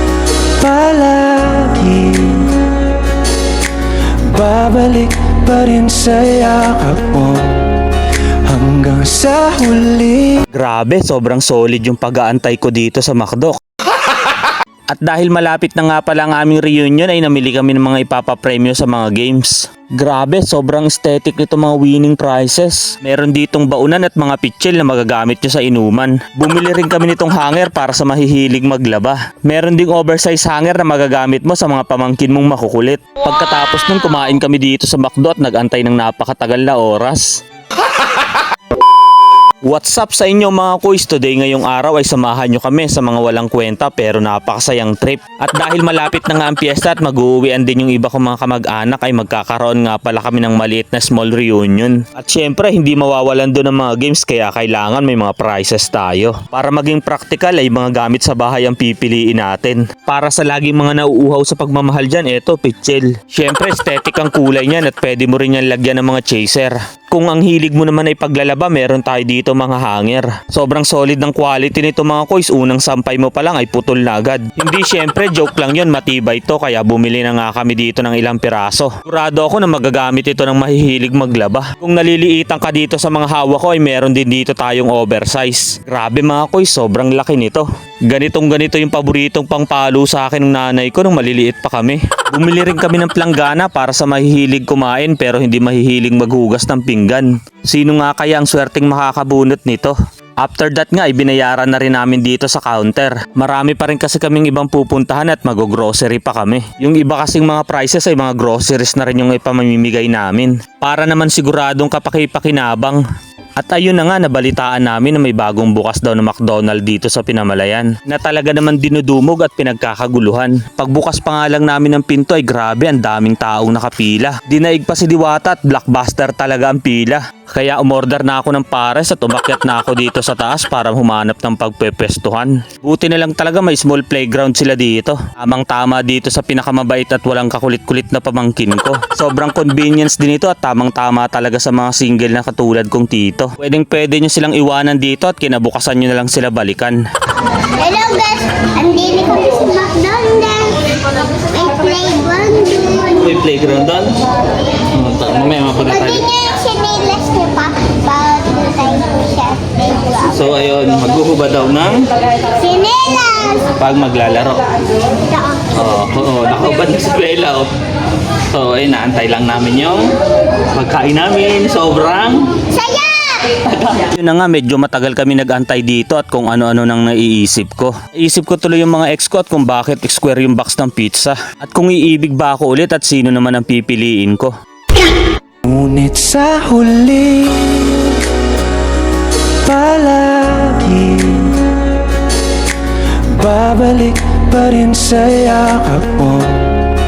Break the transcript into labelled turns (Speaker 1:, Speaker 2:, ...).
Speaker 1: Palagi Babalik pa rin sa yakap mo Hanggang sa huli
Speaker 2: Grabe, sobrang solid yung pag-aantay ko dito sa McDo. At dahil malapit na nga pala ang aming reunion ay namili kami ng mga ipapapremyo sa mga games. Grabe, sobrang aesthetic nito mga winning prizes. Meron ditong baunan at mga pitchel na magagamit nyo sa inuman. Bumili rin kami nitong hanger para sa mahihilig maglaba. Meron ding oversize hanger na magagamit mo sa mga pamangkin mong makukulit. Pagkatapos nun kumain kami dito sa McDo at nagantay ng napakatagal na oras. What's up sa inyo mga kuys? Today ngayong araw ay samahan nyo kami sa mga walang kwenta pero napakasayang trip. At dahil malapit na nga ang piyesta at mag-uuwian din yung iba kong mga kamag-anak ay magkakaroon nga pala kami ng maliit na small reunion. At syempre hindi mawawalan doon ng mga games kaya kailangan may mga prizes tayo. Para maging practical ay mga gamit sa bahay ang pipiliin natin. Para sa laging mga nauuhaw sa pagmamahal dyan, eto pitchel. Syempre aesthetic ang kulay niyan at pwede mo rin yan lagyan ng mga chaser. Kung ang hilig mo naman ay paglalaba, meron tayo dito mga hanger. Sobrang solid ng quality nito mga koys, unang sampay mo pa lang ay putol na agad. Hindi syempre, joke lang yon matibay to kaya bumili na nga kami dito ng ilang piraso. Sigurado ako na magagamit ito ng mahihilig maglaba. Kung naliliitan ka dito sa mga hawak ko ay meron din dito tayong oversize. Grabe mga koys, sobrang laki nito. Ganitong ganito yung paboritong pangpalo sa akin ng nanay ko nung maliliit pa kami. Bumili rin kami ng planggana para sa mahihilig kumain pero hindi mahihilig maghugas ng pinggan. Sino nga kaya ang swerteng makakabunot nito? After that nga, ibinayaran na rin namin dito sa counter. Marami pa rin kasi kaming ibang pupuntahan at mag-grocery pa kami. Yung iba kasing mga prices ay mga groceries na rin yung ipamamimigay namin. Para naman siguradong kapakipakinabang. At ayun na nga, nabalitaan namin na may bagong bukas daw na McDonald dito sa Pinamalayan na talaga naman dinudumog at pinagkakaguluhan. Pagbukas pa nga lang namin ng pinto ay grabe ang daming taong nakapila. Dinaig pa si Diwata at blockbuster talaga ang pila. Kaya umorder na ako ng pares at umakyat na ako dito sa taas para humanap ng pagpepestuhan. Buti na lang talaga may small playground sila dito. Tamang tama dito sa pinakamabait at walang kakulit-kulit na pamangkin ko. Sobrang convenience din ito at tamang tama talaga sa mga single na katulad kong tito. Pwedeng pwede nyo silang iwanan dito at kinabukasan nyo na lang sila balikan.
Speaker 3: Hello guys! Andini kami sa McDonald's. May playground doon.
Speaker 2: May playground doon? Mamaya mapunta
Speaker 3: Pwede
Speaker 2: So ayun, maghuhubad daw ng
Speaker 3: Sinilas!
Speaker 2: pag maglalaro. Oo, oo, nakahubad na sa kwela. Oh. So ayun, naantay lang namin yung pagkain namin. Sobrang
Speaker 3: Saya!
Speaker 2: Yun na nga, medyo matagal kami nag-antay dito at kung ano-ano nang naiisip ko. Naisip ko tuloy yung mga ex ko at kung bakit square yung box ng pizza. At kung iibig ba ako ulit at sino naman ang pipiliin ko.
Speaker 1: Ngunit sa huli Palagi Babalik pa rin sa yakap